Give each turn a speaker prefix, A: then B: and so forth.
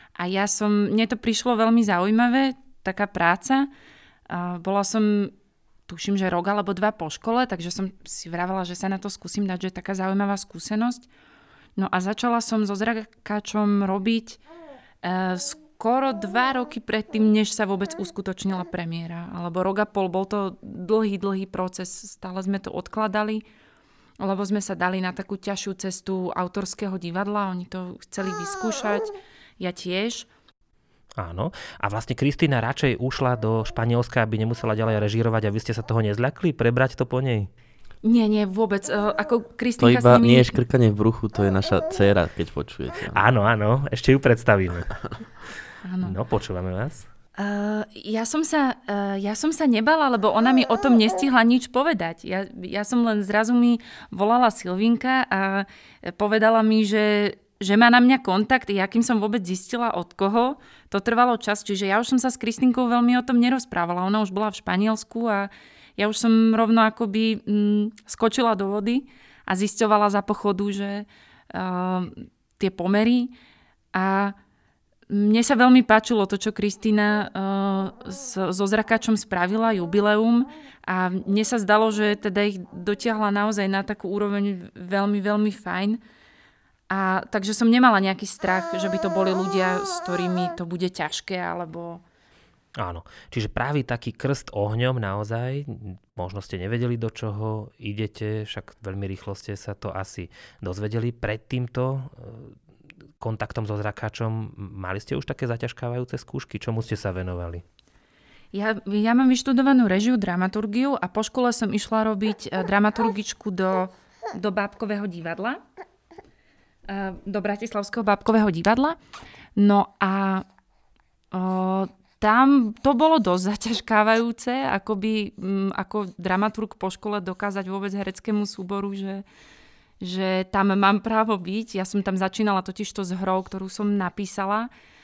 A: a ja som, mne to prišlo veľmi zaujímavé, taká práca. Bola som, tuším, že rok alebo dva po škole, takže som si vravala, že sa na to skúsim dať, že je taká zaujímavá skúsenosť. No a začala som so zrakačom robiť e, skoro dva roky predtým, než sa vôbec uskutočnila premiéra. Alebo rok a pol, bol to dlhý, dlhý proces, stále sme to odkladali lebo sme sa dali na takú ťažšiu cestu autorského divadla, oni to chceli vyskúšať, ja tiež.
B: Áno. A vlastne Kristýna radšej ušla do Španielska, aby nemusela ďalej režírovať a vy ste sa toho nezľakli? Prebrať to po nej?
A: Nie, nie, vôbec. Uh, ako Kristýnka
C: to iba
A: nimi...
C: nie je škrkanie v bruchu, to je naša dcéra, keď počujete.
B: Áno, áno, ešte ju predstavíme. áno. No, počúvame vás.
A: Uh, ja, som sa, uh, ja som sa nebala, lebo ona mi o tom nestihla nič povedať. Ja, ja som len zrazu mi volala Silvinka a povedala mi, že, že má na mňa kontakt. Ja kým som vôbec zistila od koho, to trvalo čas. Čiže ja už som sa s Kristinkou veľmi o tom nerozprávala. Ona už bola v Španielsku a ja už som rovno akoby mm, skočila do vody a zisťovala za pochodu, že uh, tie pomery a mne sa veľmi páčilo to, čo Kristýna uh, so zrakačom spravila, jubileum a mne sa zdalo, že teda ich dotiahla naozaj na takú úroveň veľmi, veľmi fajn. A takže som nemala nejaký strach, že by to boli ľudia, s ktorými to bude ťažké, alebo...
B: Áno, čiže práve taký krst ohňom naozaj, možno ste nevedeli, do čoho idete, však veľmi rýchlo ste sa to asi dozvedeli pred týmto kontaktom so zrakáčom. Mali ste už také zaťažkávajúce skúšky? Čomu ste sa venovali?
A: Ja, ja mám vyštudovanú režiu, dramaturgiu a po škole som išla robiť uh, dramaturgičku do, do Bábkového divadla. Uh, do Bratislavského Bábkového divadla. No a uh, tam to bolo dosť zaťažkávajúce, akoby, um, ako dramaturg po škole dokázať vôbec hereckému súboru, že, že tam mám právo byť. Ja som tam začínala totiž to s hrou, ktorú som napísala